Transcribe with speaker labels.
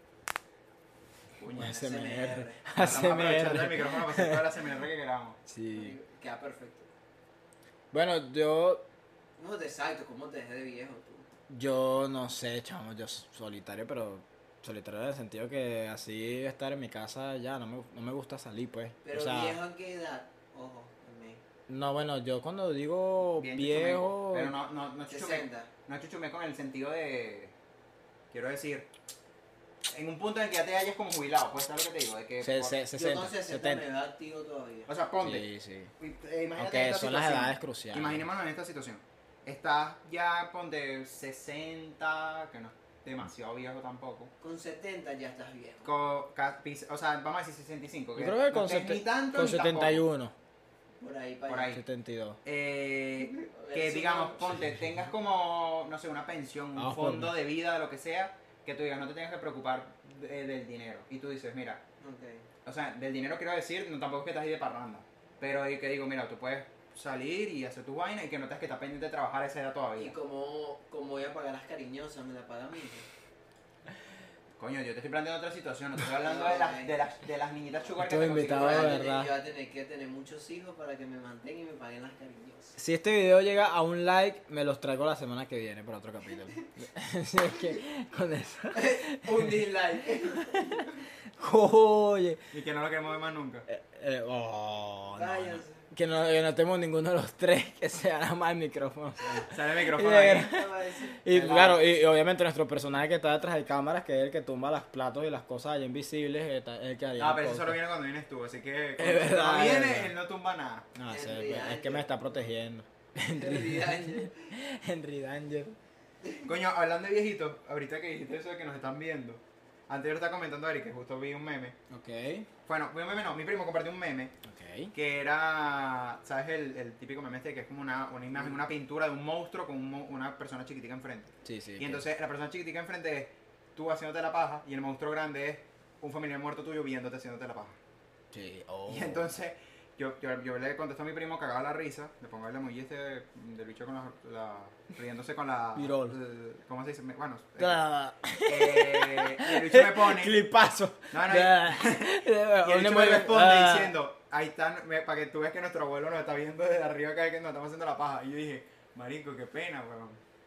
Speaker 1: Coño,
Speaker 2: Bueno,
Speaker 3: SMR.
Speaker 1: Estamos aprovechando el
Speaker 3: ASMR.
Speaker 1: micrófono para hacer toda la SMR que queramos.
Speaker 3: Sí.
Speaker 2: Queda perfecto.
Speaker 3: Bueno, yo.
Speaker 2: No, de salto, ¿cómo te dejé de viejo tú?
Speaker 3: Yo no sé, chamo. Yo s- solitario, pero. Solitario en el sentido que así estar en mi casa ya no me, no me gusta salir, pues.
Speaker 2: Pero
Speaker 3: o sea,
Speaker 2: viejo a qué edad, ojo, también.
Speaker 3: no, bueno, yo cuando digo
Speaker 1: Bien chuchumeco.
Speaker 3: viejo.
Speaker 1: Pero no, no, no chuchumeco.
Speaker 2: 60.
Speaker 1: No chuchumeco en el sentido de. Quiero decir. En un punto en el que ya te hayas como jubilado, pues sabes lo que te digo. De que
Speaker 3: se-
Speaker 1: por-
Speaker 3: se-
Speaker 2: Yo con
Speaker 3: 60,
Speaker 2: 60 me
Speaker 3: 70.
Speaker 2: veo activo todavía.
Speaker 1: O sea, ponte.
Speaker 3: Sí, sí.
Speaker 1: Eh, Imagínate
Speaker 3: Aunque
Speaker 1: esta
Speaker 3: son las
Speaker 1: situación.
Speaker 3: edades cruciales.
Speaker 1: Imaginémonos en esta situación. Estás ya, ponte 60, que no es demasiado viejo tampoco.
Speaker 2: Con 70 ya estás viejo.
Speaker 1: Co- ca- pis- o sea, vamos a decir 65.
Speaker 3: Yo creo que con,
Speaker 1: no estés
Speaker 3: sete-
Speaker 1: ni tanto
Speaker 3: con
Speaker 1: ni tampoco.
Speaker 3: 71,
Speaker 2: Por ahí para
Speaker 1: Por
Speaker 2: allá.
Speaker 1: ahí.
Speaker 3: 72.
Speaker 1: Eh, que
Speaker 2: Eso
Speaker 1: digamos,
Speaker 2: no-
Speaker 1: ponte, tengas como, no sé, una pensión, un
Speaker 3: Vamos por
Speaker 1: fondo de vida, lo que sea, que tú digas, no te tengas que preocupar de- del dinero. Y tú dices, mira,
Speaker 2: Ok.
Speaker 1: o sea, del dinero quiero decir, no, tampoco es que estás ahí de parranda, pero ahí que digo, mira, tú puedes salir y hacer tu vaina y que no tengas que estar pendiente de trabajar a esa edad
Speaker 2: Y
Speaker 1: todavía.
Speaker 2: como, como voy a pagar las cariñosas, me la paga mi hijo.
Speaker 1: Coño, yo te estoy planteando otra situación, no te estoy hablando de las, de las, de las niñitas sugar
Speaker 3: Estoy
Speaker 1: te
Speaker 2: Yo
Speaker 3: invitado
Speaker 2: voy
Speaker 1: consigues.
Speaker 2: a
Speaker 3: de
Speaker 2: tener-
Speaker 3: verdad.
Speaker 2: Yo voy a tener que tener muchos hijos para que me mantengan y me paguen las cariñosas.
Speaker 3: Si este video llega a un like, me los traigo la semana que viene para otro capítulo. Así es que con eso.
Speaker 2: Un dislike.
Speaker 3: Oye.
Speaker 1: Y que no lo queremos ver más nunca.
Speaker 3: eh, oh, no, no.
Speaker 2: Váyanse.
Speaker 3: Que no, que no estemos ninguno de los tres, que sea nada más el micrófono.
Speaker 1: Sale el
Speaker 3: Y
Speaker 1: micrófono
Speaker 3: de
Speaker 1: ahí.
Speaker 3: verdad-
Speaker 2: No va a decir.
Speaker 3: Y
Speaker 1: Claro.
Speaker 3: claro, y, y obviamente nuestro personaje que está detrás de cámaras, que es el que tumba los platos y las cosas allá invisibles, que está- el que haría.
Speaker 1: Ah,
Speaker 3: las
Speaker 1: pero eso solo
Speaker 3: cosas.
Speaker 1: viene cuando vienes tú, así que
Speaker 3: Es verdad,
Speaker 1: cuando
Speaker 3: es
Speaker 1: viene,
Speaker 3: verdad.
Speaker 1: él no tumba nada.
Speaker 3: No,
Speaker 2: Henry
Speaker 3: sé, pues, es que
Speaker 2: Danger.
Speaker 3: me está protegiendo.
Speaker 2: Henry Danger.
Speaker 3: Henry Danger.
Speaker 1: Coño, hablando de viejitos, ahorita que dijiste eso de que nos están viendo, antes yo estaba comentando a Eric que justo vi un meme.
Speaker 3: Ok,
Speaker 1: Bueno, vi un meme no, mi primo compartió un meme
Speaker 3: ok.
Speaker 1: que era, ¿sabes? El, el típico meme este que es como una, una imagen, una pintura de un monstruo con un mo- una persona chiquitica enfrente.
Speaker 3: Sí, sí.
Speaker 1: Y entonces la persona chiquitica enfrente es tú haciéndote la paja y el monstruo grande es un familiar muerto tuyo viéndote haciéndote la paja.
Speaker 3: Sí, oh.
Speaker 1: Y entonces yo, yo, yo le contesto a mi primo cagado la risa, le pongo el emoji este de- del bicho con la, la- riéndose con la...
Speaker 3: Virol.
Speaker 1: eh, ¿Cómo se dice? Me- Bueno, eh,
Speaker 3: Ah,
Speaker 1: eh, y el bicho me pone... Ah,
Speaker 3: Clipazo.
Speaker 1: No, no, y- y el
Speaker 3: el
Speaker 1: bicho me responde
Speaker 3: Ah.
Speaker 1: diciendo, ahí están, me- para que tú veas que nuestro abuelo nos está viendo desde arriba acá que nos estamos haciendo la paja. Y yo dije, marico, qué pena, weón.